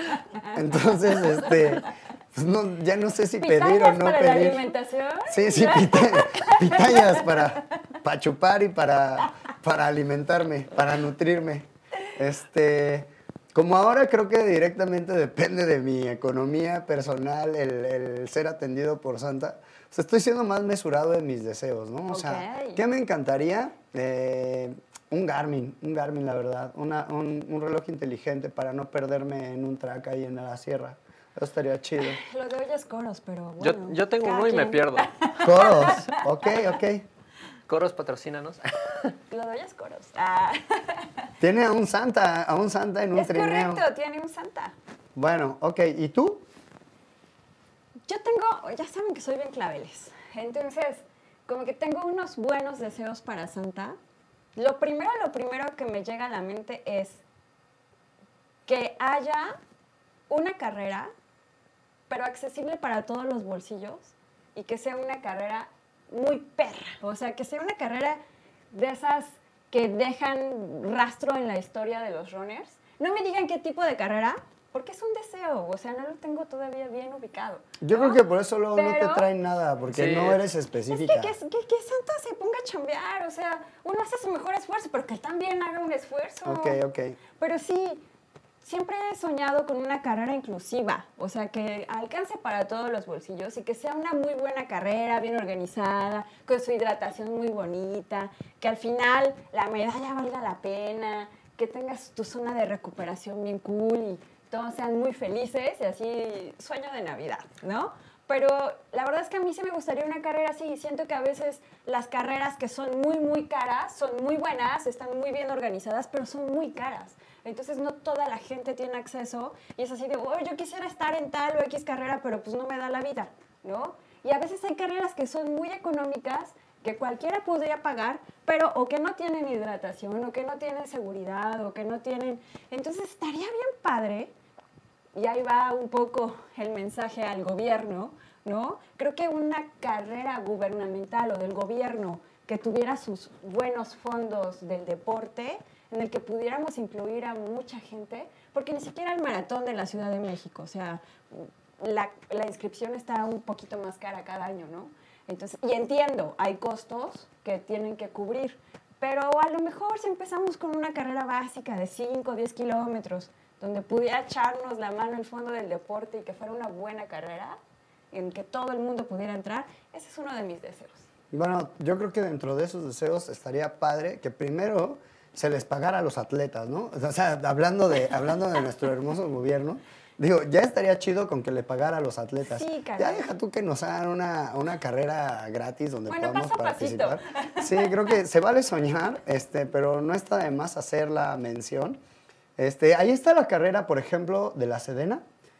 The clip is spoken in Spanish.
Entonces, este, pues no, ya no sé si pedir o ¿Pitayas no para la pedir. alimentación? Sí, sí, pita- pitayas para, para chupar y para, para alimentarme, para nutrirme. Este, como ahora creo que directamente depende de mi economía personal el, el ser atendido por Santa, o sea, estoy siendo más mesurado en mis deseos, ¿no? O sea. ¿qué me encantaría? Eh, un Garmin, un Garmin, la verdad, una- un, un reloj inteligente para no perderme en un track ahí en la sierra. Eso estaría chido. Lo de hoy es coros, pero Yo, bueno. yo tengo cada uno y me pierdo. Coros. Ok, ok. Coros, patrocínanos. Lo de hoy es coros. Ah, Tiene a un santa, a un santa en un es trineo. correcto, tiene un santa. Bueno, ok. ¿Y tú? Yo tengo, ya saben que soy bien claveles. Entonces, como que tengo unos buenos deseos para Santa. Lo primero, lo primero que me llega a la mente es que haya una carrera, pero accesible para todos los bolsillos y que sea una carrera muy perra. O sea, que sea una carrera de esas que dejan rastro en la historia de los runners. No me digan qué tipo de carrera, porque es un deseo. O sea, no lo tengo todavía bien ubicado. Yo ¿no? creo que por eso luego no Pero- te traen nada, porque Sí. no eres es específica. que, que, que- que Santa se ponga a chambear, o sea, uno hace su mejor esfuerzo, pero que él también haga un esfuerzo. Ok, ok. Pero sí, siempre he soñado con una carrera inclusiva, o sea, que alcance para todos los bolsillos y que sea una muy buena carrera, bien organizada, con su hidratación muy bonita, que al final la medalla valga la pena, que tengas tu zona de recuperación bien cool y todos sean muy felices y así sueño de Navidad, ¿no? Pero la verdad es que a mí sí me gustaría una carrera así y siento que a veces las carreras que son muy, muy caras son muy buenas, están muy bien organizadas, pero son muy caras. Entonces no toda la gente tiene acceso y es así de, oh, yo quisiera estar en tal o X carrera, pero pues no me da la vida, ¿no? Y a veces hay carreras que son muy económicas, que cualquiera podría pagar, pero o que no tienen hidratación, o que no tienen seguridad, o que no tienen... Entonces estaría bien padre y ahí va un poco el mensaje al gobierno, ¿no? Creo que una carrera gubernamental o del gobierno que tuviera sus buenos fondos del deporte, en el que pudiéramos incluir a mucha gente, porque ni siquiera el maratón de la Ciudad de México, o sea, la, inscripción está un poquito más cara cada año, ¿no? Entonces, y entiendo, hay costos que tienen que cubrir, pero a lo mejor si empezamos con una carrera básica de 5 o 10 kilómetros, donde pudiera echarnos la mano el fondo del deporte y que fuera una buena carrera, en que todo el mundo pudiera entrar, ese es uno de mis deseos. Bueno, yo creo que dentro de esos deseos estaría padre que primero se les pagara a los atletas, ¿no? O sea, hablando de, hablando de nuestro hermoso gobierno, digo, ya estaría chido con que le pagara a los atletas. Sí, ya deja tú que nos hagan una, una carrera gratis donde Bueno, podamos pasito. participar. Sí, creo que se vale soñar, este, pero no está de más hacer la mención. Este, ahí está la carrera, por ejemplo, de la Sedena,